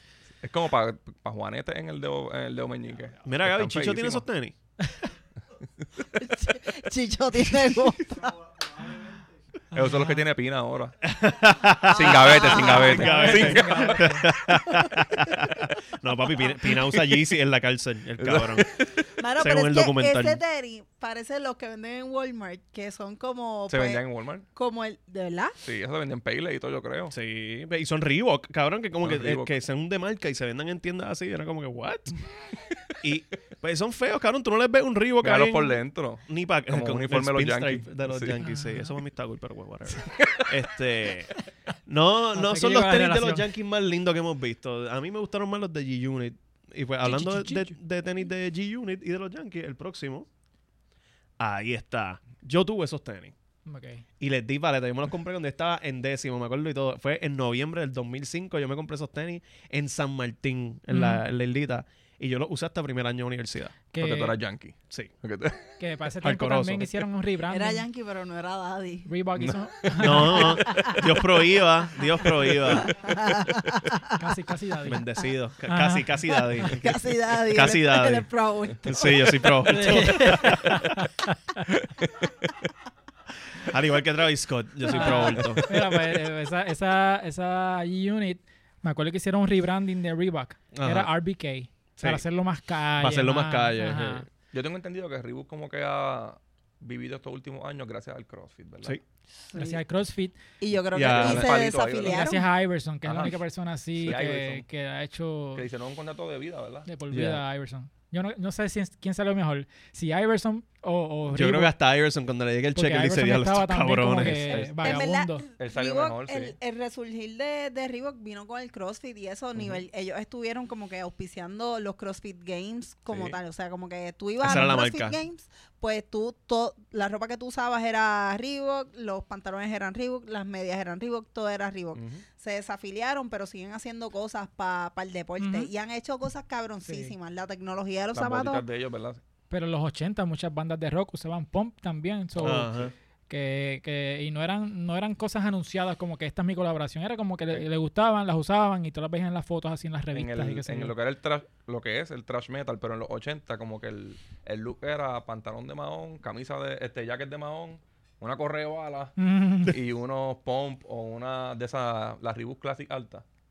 Es como para Juanete en el dedo, en el dedo meñique. Mira, Gaby, Están Chicho tiene feísimos. esos tenis. Chicho tiene gota. Esos son los que Ajá. tiene Pina ahora. sin gavete, sin gavete. Sin gavete, sin Sin gavete. No, papi, Pina, Pina usa Yeezy en la cárcel, el cabrón. Mano, Según pero es el que documental. ese tenis parece los que venden en Walmart, que son como. ¿Se pues, vendían en Walmart? Como el. ¿De verdad? Sí, esos se vendían en Paylay y todo, yo creo. Sí, ve, y son Reebok, cabrón, que como Son que, eh, Reebok. que sean de marca y se vendan en tiendas así. Era como que, ¿what? y pues son feos, cabrón. Tú no les ves un Reebok Míralos ahí por en- dentro. Ni para Como un uniforme de los Yankees. De los Sí. Yankees, sí. Ah. Eso es mi cool, pero bueno, whatever. este. No, no Hasta son aquí los llega la tenis de los relación. Yankees más lindos que hemos visto. A mí me gustaron más los de G-Unit. Y pues hablando de, Chichichichi. de- de tenis de G-Unit y de los Yankees, el próximo. Ahí está. Yo tuve esos tenis. Ok. Y les di paleta. Yo me los compré cuando estaba en décimo, me acuerdo y todo. Fue en noviembre del 2005. Yo me compré esos tenis en San Martín, en, la, Ujú. en la islita. Y yo los usé hasta primer año de universidad. Que, Porque tú eras yankee. Sí. Porque te- que para ese tiempo Alcoroso. también hicieron un rebranding. Era Yankee, pero no era Daddy. Reebok hizo No, no, Dios prohíba. Dios prohíba. casi, casi daddy. Bendecido. C- Ajá. Casi, casi daddy. Casi Daddy. Casi Él es- daddy. él es pro adulto. Sí, yo soy pro. Al igual que Travis Scott, yo soy pro. alto. Mira, pues, eh, esa, esa, esa unit, me acuerdo que hicieron un rebranding de Reebok. Ajá. Era RBK. Para hacerlo más calle. Para hacerlo más calle, eh. ajá. sí. Yo tengo entendido que Reebok como que ha vivido estos últimos años gracias al CrossFit, ¿verdad? Sí. Gracias al CrossFit Y yo creo Ya, que un aquí se palito ahí, ¿verdad? y gracias desafiliaron. a Iverson, que es la Ajá. única persona así Sí, que, Iverson. que ha hecho Que hicieron un contrato de vida, ¿verdad? de por vida a Iverson. Yo no, no sé si, quién salió mejor, si Iverson o, o Yo creo que Reebok, hasta Iverson, cuando le llegue el porque cheque, le dice: Iverson "Diablo, estaba estos también como cabrones. que En En vagabundo. verdad, Él salió Reebok, mejor, sí. el, el resurgir de, de Reebok vino con el CrossFit y eso. nivel Ellos estuvieron como que auspiciando los CrossFit Games como Sí. tal. O sea, como que tú ibas Esa a era los la CrossFit marca. Games, pues tú, to- la ropa que tú usabas era Reebok, los pantalones eran Reebok, las medias eran Reebok, todo era Reebok. Ujú. se desafiliaron, pero siguen haciendo cosas para el deporte. Ujú. Y han hecho cosas cabroncísimas. La tecnología de los Las botitas zapatos. de ellos, ¿verdad? Pero en los 80 muchas bandas de rock usaban pump también. so, Ajá. que, que, y no eran, no eran cosas anunciadas como que esta es mi colaboración. Era como que le, le gustaban, las usaban y todas las veían en las fotos así en las en, revistas. y el, qué sé en yo. lo que era el trash, lo que es el trash metal, pero en los 80 como que el, el look era pantalón de mahón, camisa de este jacket de mahón, una correa de bala Mm, y unos pump o una de esas las Reebok Classic alta.